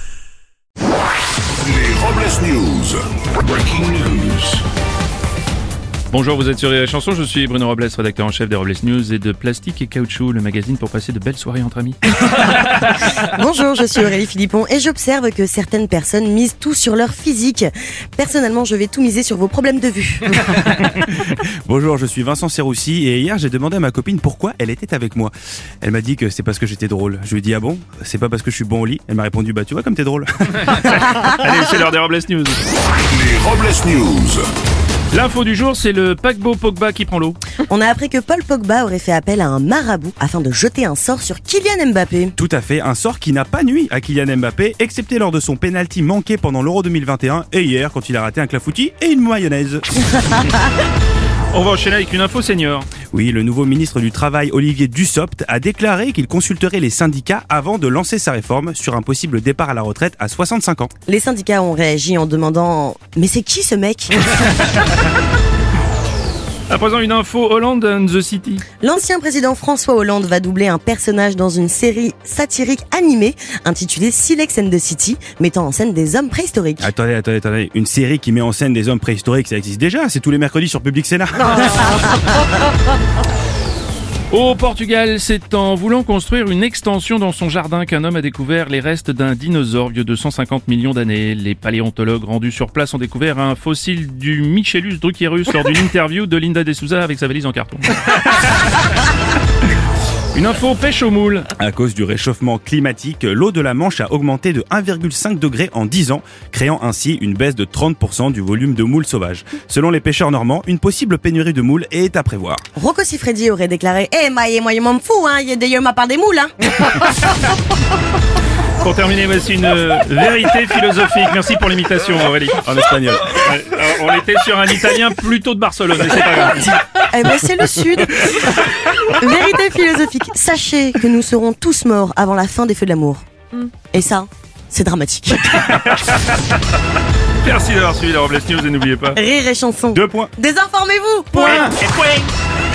Les Robles News. Breaking news. Bonjour, vous êtes sur les chansons, je suis Bruno Robles, rédacteur en chef des Robles News et de Plastique et Caoutchouc, le magazine pour passer de belles soirées entre amis. Bonjour, je suis Aurélie Philippon et j'observe que certaines personnes misent tout sur leur physique. Personnellement, je vais tout miser sur vos problèmes de vue. Bonjour, je suis Vincent Serroussi et hier j'ai demandé à ma copine pourquoi elle était avec moi. Elle m'a dit que c'est parce que j'étais drôle. Je lui ai dit ah bon C'est pas parce que je suis bon au lit Elle m'a répondu bah tu vois comme t'es drôle. Allez, c'est l'heure des Robles News. Les Robles News. L'info du jour, c'est le paquebot Pogba qui prend l'eau. On a appris que Paul Pogba aurait fait appel à un marabout afin de jeter un sort sur Kylian Mbappé. Tout à fait, un sort qui n'a pas nui à Kylian Mbappé, excepté lors de son penalty manqué pendant l'Euro 2021 et hier quand il a raté un clafoutis et une mayonnaise. On va enchaîner avec une info senior. Oui, le nouveau ministre du Travail, Olivier Dussopt, a déclaré qu'il consulterait les syndicats avant de lancer sa réforme sur un possible départ à la retraite à 65 ans. Les syndicats ont réagi en demandant Mais c'est qui ce mec À présent, une info Hollande and the City. L'ancien président François Hollande va doubler un personnage dans une série satirique animée intitulée Silex and the City, mettant en scène des hommes préhistoriques. Attendez, attendez, attendez. Une série qui met en scène des hommes préhistoriques, ça existe déjà. C'est tous les mercredis sur Public Sénat. Au Portugal, c'est en voulant construire une extension dans son jardin qu'un homme a découvert les restes d'un dinosaure vieux de 150 millions d'années. Les paléontologues rendus sur place ont découvert un fossile du Michellus druckerus lors d'une interview de Linda De Souza avec sa valise en carton. Une info pêche aux moules. À cause du réchauffement climatique, l'eau de la Manche a augmenté de 1,5 degré en 10 ans, créant ainsi une baisse de 30% du volume de moules sauvages. Selon les pêcheurs normands, une possible pénurie de moules est à prévoir. Rocco Siffredi aurait déclaré Eh, ma, et moi, je m'en fous, hein, y a d'ailleurs ma part des moules, hein. Pour terminer, voici une euh, vérité philosophique. Merci pour l'imitation, Aurélie. En espagnol. Ouais, alors, on était sur un italien plutôt de Barcelone, mais c'est pas grave. Eh ben, c'est le Sud. Vérité philosophique. Sachez que nous serons tous morts avant la fin des feux de l'amour. Et ça, c'est dramatique. Merci d'avoir suivi la Robles News et n'oubliez pas. Rire et chanson. Deux points. Désinformez-vous.